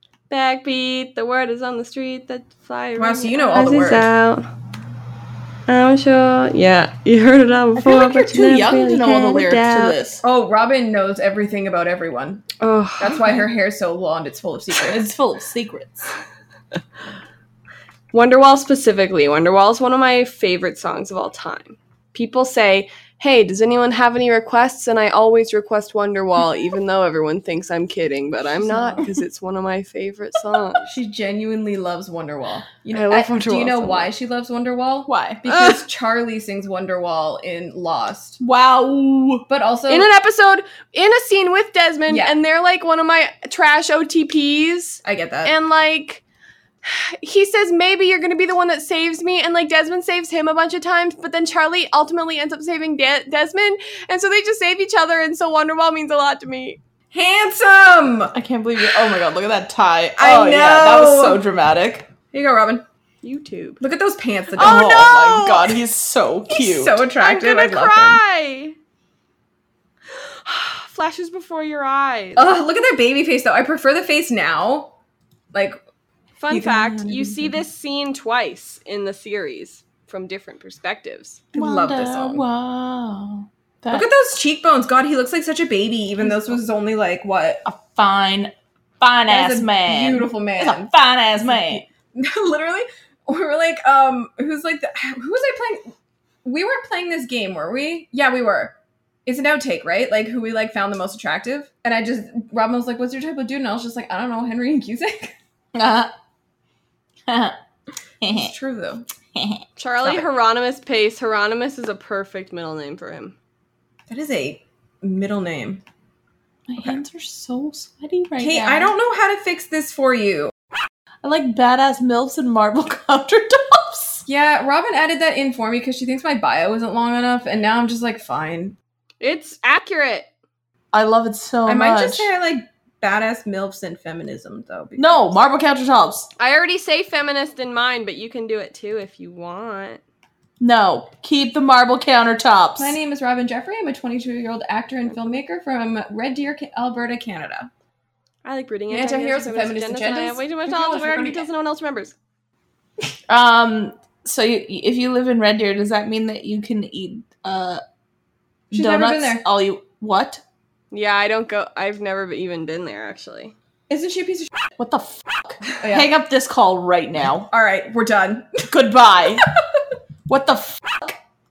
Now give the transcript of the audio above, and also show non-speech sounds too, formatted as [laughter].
Backbeat, the word is on the street, that fire. Wow, so you know all the words. out. I'm sure. Yeah, you heard it all I before. feel like you're but too never young to really know all the had a lyrics to doubt. this. Oh, Robin knows everything about everyone. Oh, That's why [laughs] her hair's so blonde. It's full of secrets. It's full of secrets. Wonderwall specifically. Wonderwall is one of my favorite songs of all time. People say, "Hey, does anyone have any requests?" And I always request [laughs] Wonderwall, even though everyone thinks I'm kidding, but I'm She's not. not because it's one of my [laughs] favorite songs. she genuinely loves Wonderwall. You I know, love Do Wonderwall you know so why she loves Wonderwall? Why? [laughs] Because [laughs] Charlie sings Wonderwall in Lost. Wow. But also, in an episode, in a scene with Desmond, Yeah. and they're like one of my trash OTPs, I get that. and like. He says maybe you're gonna be the one that saves me, and like Desmond saves him a bunch of times, but then Charlie ultimately ends up saving De- Desmond, and so they just save each other, and so Wonderwall means a lot to me. Handsome! I can't believe you. Oh my god, look at that tie. I oh yeah, that was know. so dramatic. Here you go, Robin. YouTube. Look at those pants that Oh, don't no. my [laughs] god, he's so cute. [laughs] He's so I'm attractive. gonna I love him. cry. [sighs] Flashes before your eyes. Oh, look at that baby face though. I prefer the face now. Like, Fun you can- fact: you see this scene twice in the series from different perspectives. I love this song. Wow. Look at those cheekbones. God, he looks like such a baby, even though this was only like what? a fine, fine That is ass a man. Beautiful That's a man. fine ass man. [laughs] Literally, we were like, um, who's like the who was I playing? We weren't playing this game, were we? Yeah, we were. It's an outtake, right? Like who we like found the most attractive. And I just Robin was like, What's your type of dude? And I was just like, I don't know, Henry and [laughs] Cusick. it's true though. Charlie Stop it. Hieronymus Pace. Hieronymus is a perfect middle name for him. That is a middle name. My Okay. hands are so sweaty right Kate, now. I don't know how to fix this for you. I like badass milfs and marble [laughs] countertops. Yeah, Robin added that in for me because she thinks my bio isn't long enough, and now I'm just like, fine. It's accurate. I love it so I much. might just say I like badass milfs and feminism though. because- no marble countertops. I already say feminist in mine, but you can do it too if you want. No, keep the marble countertops. My name is Robin Jeffrey. I'm a 22 year old actor and filmmaker from Red Deer, Ca- Alberta, Canada. I like rooting Yeah, anti-heroes anti-heroes and and feminist feminist agendas, and I have agendas. way too much Who knowledge knows? of We're gonna already because get- no one else remembers. Um, so you, if you live in Red Deer, does that mean that you can eat uh She's never donuts been there. all you what? Yeah, I don't go. I've never even been there actually. Isn't she a piece of shit? What the fuck? Oh, yeah. Hang up this call right now. [laughs] All right, we're done. Goodbye. what the fuck?